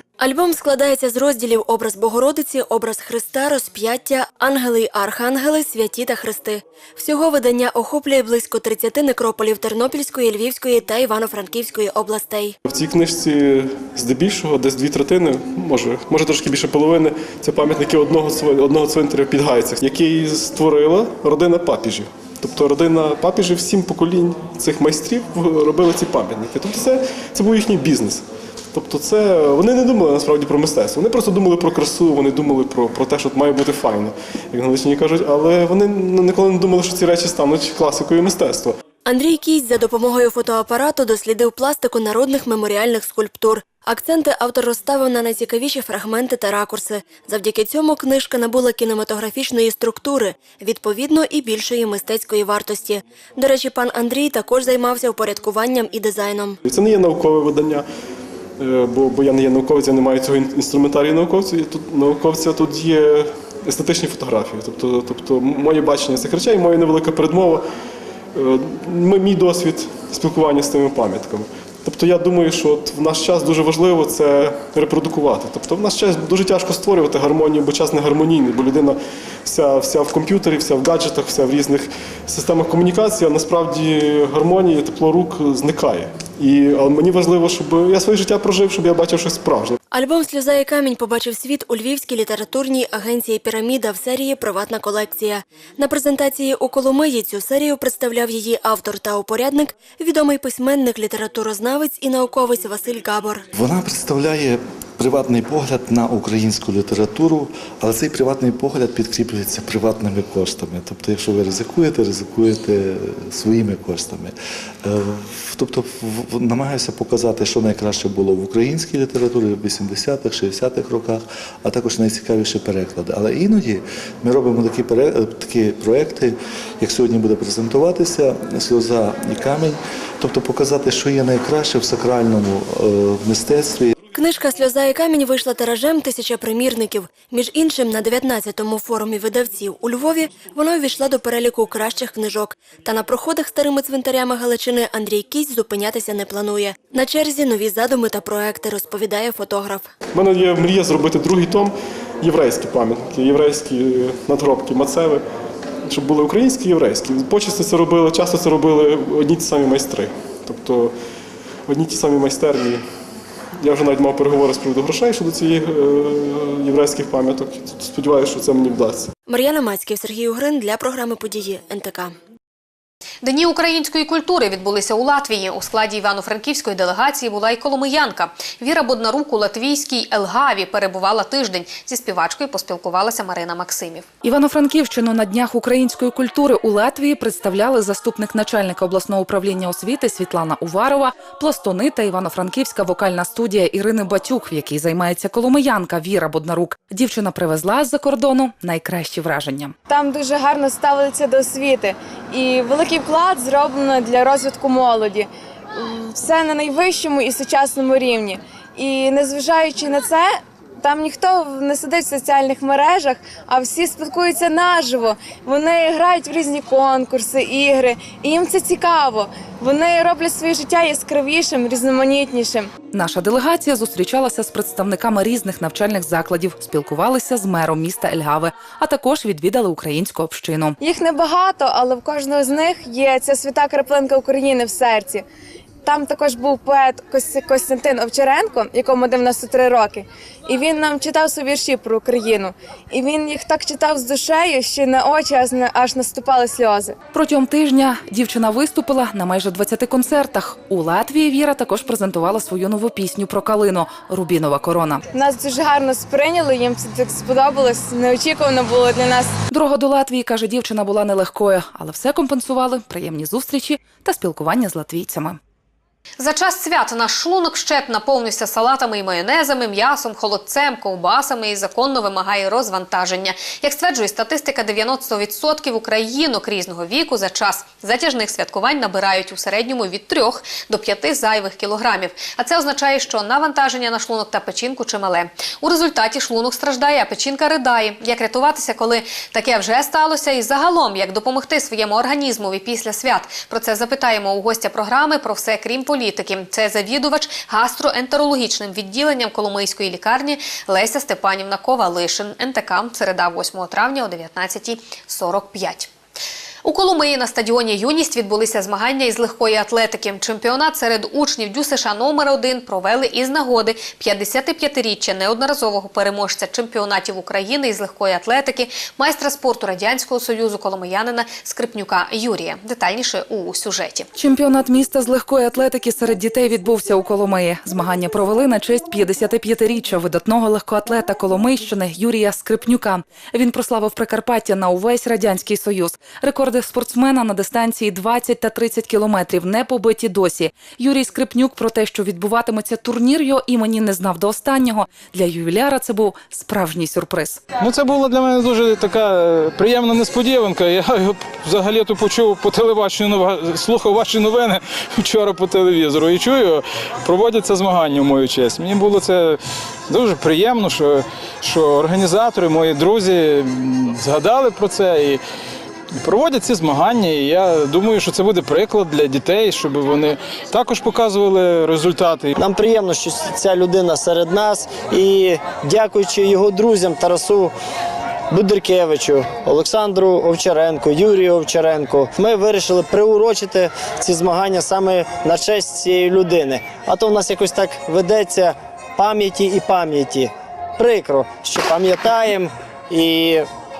Альбом складається з розділів образ Богородиці, образ Христа, розп'яття, ангели й архангели, святі та хрести. Всього видання охоплює близько 30 некрополів Тернопільської, Львівської та Івано-Франківської областей. В цій книжці здебільшого, десь дві третини, може, може трошки більше половини, це пам'ятники одного, одного цвинтаря в Підгайцях, який створила родина папіжів. Тобто родина папіжів, сім поколінь цих майстрів робили ці пам'ятники. Тобто це, це був їхній бізнес. Тобто, це вони не думали насправді про мистецтво. Вони просто думали про красу, вони думали про, про те, що має бути файно, як на кажуть, але вони ніколи не думали, що ці речі стануть класикою мистецтва. Андрій Кість за допомогою фотоапарату дослідив пластику народних меморіальних скульптур. Акценти автор розставив на найцікавіші фрагменти та ракурси. Завдяки цьому книжка набула кінематографічної структури, відповідно і більшої мистецької вартості. До речі, пан Андрій також займався упорядкуванням і дизайном. Це не є наукове видання, е, бо, бо я не є науковець, я не маю цього ін- інструментарію науковця. Тут науковця тут є естетичні фотографії. Тобто, тобто моє бачення цих речей, моя невелика передмова, мій досвід спілкування з тими пам'ятками. Тобто я думаю, що от в наш час дуже важливо це репродукувати. Тобто в наш час дуже тяжко створювати гармонію, бо час не гармонійний, бо людина вся, вся в комп'ютері, вся в гаджетах, вся в різних системах комунікації, а насправді гармонія, тепло рук зникає. І але мені важливо, щоб я своє життя прожив, щоб я бачив щось справжнє. Альбом Сльоза і камінь побачив світ у Львівській літературній агенції Піраміда в серії Приватна колекція. На презентації у Коломиї цю серію представляв її автор та упорядник, відомий письменник, літературознавець і науковець Василь Габор. Вона представляє приватний погляд на українську літературу, але цей приватний погляд підкріплюється приватними коштами. Тобто, якщо ви ризикуєте, ризикуєте своїми коштами. Е, Тобто, намагаюся показати, що найкраще було в українській літературі в 80-х, 60-х роках, а також найцікавіші переклади. Але іноді ми робимо такі, е, такі проекти, як сьогодні буде презентуватися сльоза і камінь, тобто показати, що є найкраще в сакральному е, мистецтві. Книжка Сльоза і камінь вийшла тиражем тисяча примірників. Між іншим, на 19-му форумі видавців у Львові вона увійшла до переліку кращих книжок. Та на проходах старими цвинтарями Галичини Андрій Кісь зупинятися не планує. На черзі нові задуми та проекти, розповідає фотограф. У мене є мрія зробити другий том єврейські пам'ятники, єврейські надгробки Мацеви, щоб були українські єврейські. Почасти це робили, часто це робили одні ті самі майстри. Тобто одні ті самі майстерні. Я вже навіть мав переговори з приводу грошей щодо цих єврейських пам'яток. Сподіваюся, що це мені вдасться. Мар'яна Мацьків, Сергій Угрин для програми події НТК. Дні української культури відбулися у Латвії. У складі Івано-Франківської делегації була й коломиянка. Віра Боднарук у латвійській Елгаві перебувала тиждень. Зі співачкою поспілкувалася Марина Максимів. Івано-Франківщину на днях української культури у Латвії представляли заступник начальника обласного управління освіти Світлана Уварова, пластуни та івано-франківська вокальна студія Ірини Батюк, в якій займається коломиянка Віра Боднарук. Дівчина привезла з-за кордону найкращі враження. Там дуже гарно ставляться до освіти, і великий вклад зроблено для розвитку молоді. Все на найвищому і сучасному рівні. І незважаючи на це, там ніхто не сидить в соціальних мережах, а всі спілкуються наживо. Вони грають в різні конкурси, ігри, і їм це цікаво. Вони роблять своє життя яскравішим, різноманітнішим. Наша делегація зустрічалася з представниками різних навчальних закладів, спілкувалися з мером міста Ельгави, а також відвідали українську общину. Їх небагато, але в кожного з них є ця свята краплинка України в серці. Там також був поет Кос- Костянтин Овчаренко, якому 93 роки, і він нам читав свої вірші про Україну. І він їх так читав з душею, що на очі аж наступали сльози. Протягом тижня дівчина виступила на майже 20 концертах. У Латвії Віра також презентувала свою нову пісню про калину Рубінова корона. Нас дуже гарно сприйняли, їм це так сподобалось. Неочікувано було для нас. Дорога до Латвії, каже дівчина, була нелегкою, але все компенсували приємні зустрічі та спілкування з латвійцями. За час свят наш шлунок щет наповнився салатами і майонезами, м'ясом, холодцем, ковбасами і законно вимагає розвантаження. Як стверджує статистика, 90% українок різного віку за час затяжних святкувань набирають у середньому від 3 до 5 зайвих кілограмів. А це означає, що навантаження на шлунок та печінку чимале. У результаті шлунок страждає, а печінка ридає. Як рятуватися, коли таке вже сталося, і загалом як допомогти своєму організмові після свят? Про це запитаємо у гостя програми про все крім політики. Це завідувач гастроентерологічним відділенням Коломийської лікарні Леся Степанівна Ковалишин. НТК середа 8 травня о 19.45. У Коломиї на стадіоні Юність відбулися змагання із легкої атлетики. Чемпіонат серед учнів ДЮСШ номер 1 провели із нагоди 55-річчя неодноразового переможця чемпіонатів України із легкої атлетики, майстра спорту Радянського Союзу Коломиянина Скрипнюка Юрія. Детальніше у сюжеті. Чемпіонат міста з легкої атлетики серед дітей відбувся у Коломиї. Змагання провели на честь 55-річчя видатного легкоатлета Коломийщини Юрія Скрипнюка. Він прославив Прикарпаття на увесь радянський союз. Рекордер рекорди спортсмена на дистанції 20 та 30 кілометрів не побиті досі. Юрій Скрипнюк про те, що відбуватиметься турнір його імені, не знав до останнього. Для ювіляра це був справжній сюрприз. Ну, це була для мене дуже така е, приємна несподіванка. Я взагалі то почув по телебаченню, слухав ваші новини вчора по телевізору і чую, проводяться змагання в мою честь. Мені було це дуже приємно, що, що організатори, мої друзі згадали про це і. Проводять ці змагання, і я думаю, що це буде приклад для дітей, щоб вони також показували результати. Нам приємно, що ця людина серед нас, і дякуючи його друзям Тарасу Будеркевичу, Олександру Овчаренко, Юрію Овчаренко, ми вирішили приурочити ці змагання саме на честь цієї людини. А то в нас якось так ведеться пам'яті і пам'яті. Прикро, що пам'ятаємо і